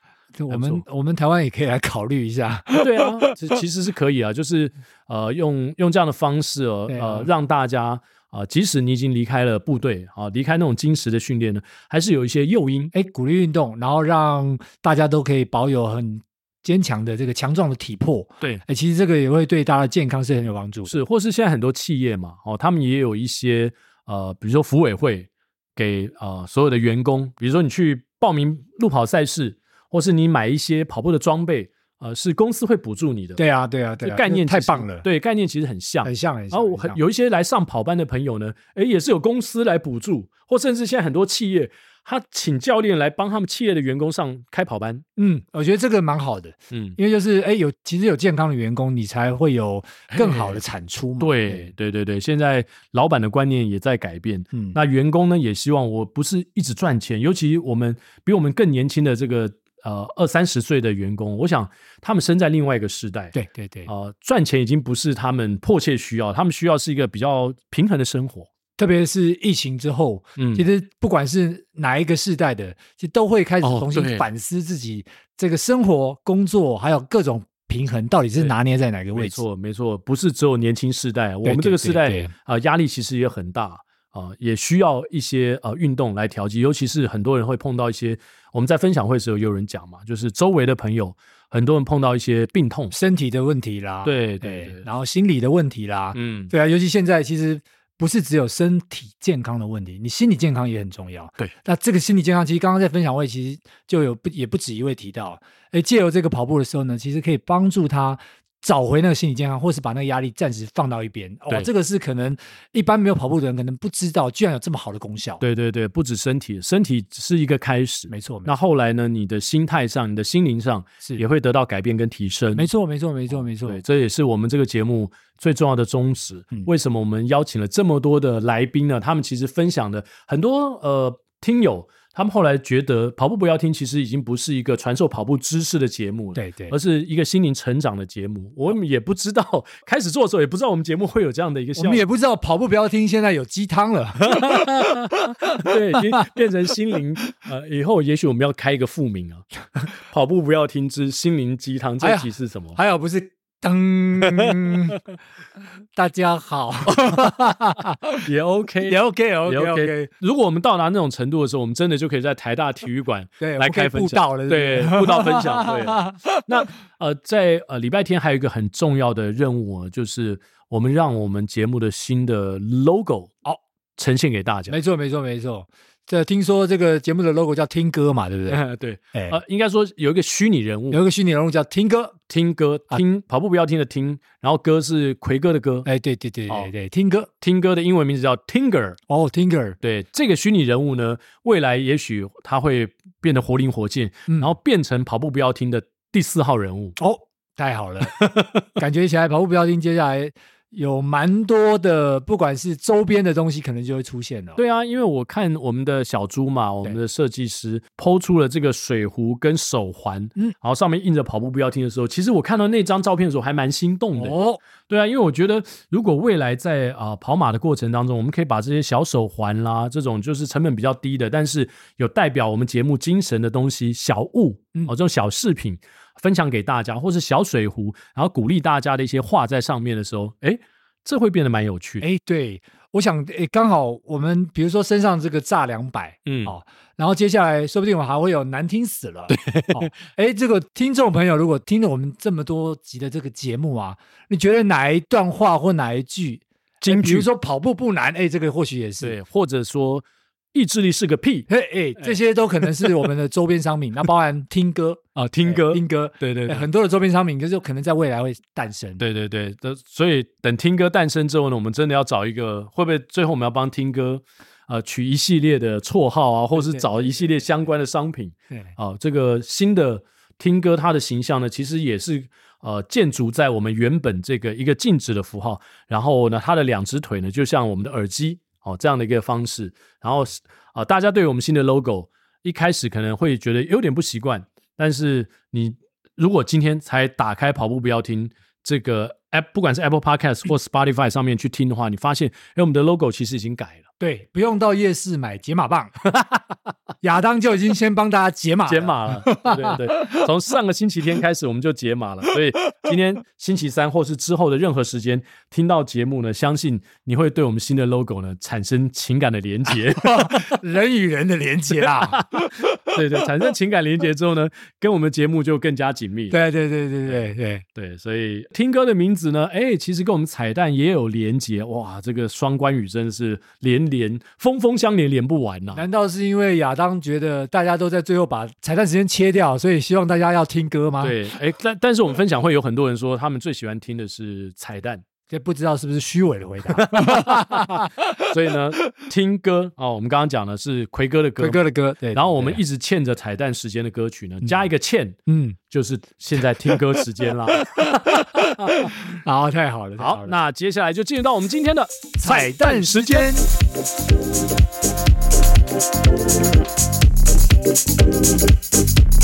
这我还不们我们台湾也可以来考虑一下。 对啊，其其实是可以啊，就是呃，用用这样的方式哦，对呃，啊让大家啊、即使你已经离开了部队啊，离开那种金石的训练呢，还是有一些诱因。哎，鼓励运动，然后让大家都可以保有很坚强的这个强壮的体魄。对，哎，其实这个也会对大家的健康是很有帮助的。是，或是现在很多企业嘛，哦，他们也有一些呃，比如说服委会给呃所有的员工，比如说你去报名路跑赛事，或是你买一些跑步的装备，呃，是公司会补助你的。对啊，对啊，这对啊，概念这太其实棒了，，对概念其实很像，很像，很像。然后我很很像有一些来上跑班的朋友呢，诶，也是有公司来补助，或甚至现在很多企业，他请教练来帮他们企业的员工上开跑班。嗯，我觉得这个蛮好的，嗯，因为就是哎，有其实有健康的员工，你才会有更好的产出嘛。哎对对对对，现在老板的观念也在改变。嗯，那员工呢，也希望我不是一直赚钱，尤其我们比我们更年轻的这个呃二三十岁的员工，我想他们生在另外一个时代，对对对，啊、赚钱已经不是他们迫切需要，他们需要是一个比较平衡的生活。特别是疫情之后，嗯其实不管是哪一个世代的，其实都会开始哦重新对反思自己这个生活、工作还有各种平衡到底是对拿捏在哪个没位置。错，没错，不是只有年轻世代，我对们这个世代对对啊、压力其实也很大啊、也需要一些呃运动来调剂，尤其是很多人会碰到一些，我们在分享会的时候也有人讲嘛，就是周围的朋友，很多人碰到一些病痛，身体的问题啦，对对对对，然后心理的问题啦，嗯，对啊，尤其现在其实不是只有身体健康的问题，你心理健康也很重要。对，那这个心理健康，其实刚刚在分享会其实就有不也不止一位提到，哎，借由这个跑步的时候呢，其实可以帮助他。找回那个心理健康，或是把那个压力暂时放到一边。哦对，这个是可能一般没有跑步的人可能不知道，居然有这么好的功效。，对对对，不止身体，身体只是一个开始，没错，没那错，后来呢，你的心态上、你的心灵上是也会得到改变跟提升，没错，没错，没错，没错。对，这也是我们这个节目最重要的宗旨。嗯为什么我们邀请了这么多的来宾呢？他们其实分享的很多呃听友，他们后来觉得跑步不要听，其实已经不是一个传授跑步知识的节目了。。对对而，是一个心灵成长的节目，我们也不知道 开始做的时候，也不知道我们节目会有这样的一个效我果们，也不知道跑步不要听，现在有鸡汤了。 对，已经变成心灵呃，以后也许我们要开一个副名 啊，跑步不要听之心灵鸡汤，哎这呀集是什么？还好不是噔，大家好，也哦 OK，也 OK 也也 OK OK OK，。如果我们到达那种程度的时候，我们真的就可以在台大体育馆 对我来们可以开分布享道了对是不是布道分享 对。那呃，在呃礼拜天还有一个很重要的任务啊，就是我们让我们节目的新的 logo 哦呈现给大家。 没错没错没错。这听说这个节目的 logo 叫听歌嘛，对不 对？对，哎，呃，应该说有一个虚拟人物有一个虚拟人物叫听歌，听歌，听跑步不要听的听，然后歌是奎哥的歌，哎，对对对哦对对，听歌听歌的英文名字叫 Tinger。哦，听歌，对这个虚拟人物呢，未来也许他会变得活灵活现，嗯然后变成跑步不要听的第四号人物。哦，太 好了，感觉起来跑步不要听，接下来有蛮多的，不管是周边的东西，可能就会出现了。对啊，因为我看我们的小猪嘛，我们对的设计师抛出了这个水壶跟手环，嗯，嗯然后上面印着跑步不要听的时候，其实我看到那张照片的时候还蛮心动的。哦，对啊，因为我觉得如果未来在啊、跑马的过程当中，我们可以把这些小手环啦，这种就是成本比较低的，但是有代表我们节目精神的东西，小物、嗯哦这种小饰品分享给大家，或是小水壶，然后鼓励大家的一些话在上面的时候，哎，这会变得蛮有趣的。哎，对，我想，哎，刚好我们比如说身上这个炸两百，嗯，哦然后接下来说不定我还会有难听死了。哦哎、这个听众朋友，如果听了我们这么多集的这个节目啊，你觉得哪一段话或哪一句金哎比句如说跑步不难，哎，这个或许也对，是。或者说意志力是个屁嘿，哎，这些都可能是我们的周边商品，那包含听歌、啊， 听哎歌，听歌，对对哎 对。很多的周边商品，就是可能在未来会诞生。对对对，都所以等听歌诞生之后呢，我们真的要找一个，会不会最后我们要帮听歌呃取一系列的绰号啊，或是找一系列相关的商品对，啊、这个新的听歌它的形象呢，其实也是呃建筑在我们原本这个一个静止的符号，然后呢，它的两只腿呢，就像我们的耳机。哦这样的一个方式。然后啊、大家对我们新的 logo 一开始可能会觉得有点不习惯，但是你如果今天才打开跑步不要听这个 app，不管是 Apple Podcast 或 Spotify 上面去听的话，你发现哎，我们的 logo 其实已经改了，对，不用到夜市买解码棒， 亚当就已经先帮大家解码了解。码了。对对对，从上个星期天开始我们就解码了，所以今天星期三或是之后的任何时间听到节目呢，相信你会对我们新的 logo 呢产生情感的连结。 人与人的连接啊 啦，对对，产生情感连结之后呢，跟我们节目就更加紧密了。对对对对对对，对，所以听歌的名字呢，哎，其实跟我们彩蛋也有连结，哇，这个双关语真的是连连峰峰相连，连不完 呐、难道是因为亚当觉得大家都在最后把彩蛋时间切掉，所以希望大家要听歌吗？，对，哎，但但是我们分享会有很多人说，他们最喜欢听的是彩蛋，这不知道是不是虚伪的回 答。所以呢，听歌哦，我们刚刚讲的是奎哥的歌，鬼哥的歌，对，然后我们对一直欠着彩蛋时间的歌曲呢，加一个欠，嗯，就是现在听歌时 间啦。好，太好了，太好，了那接下来就进入到我们今天的彩蛋时间，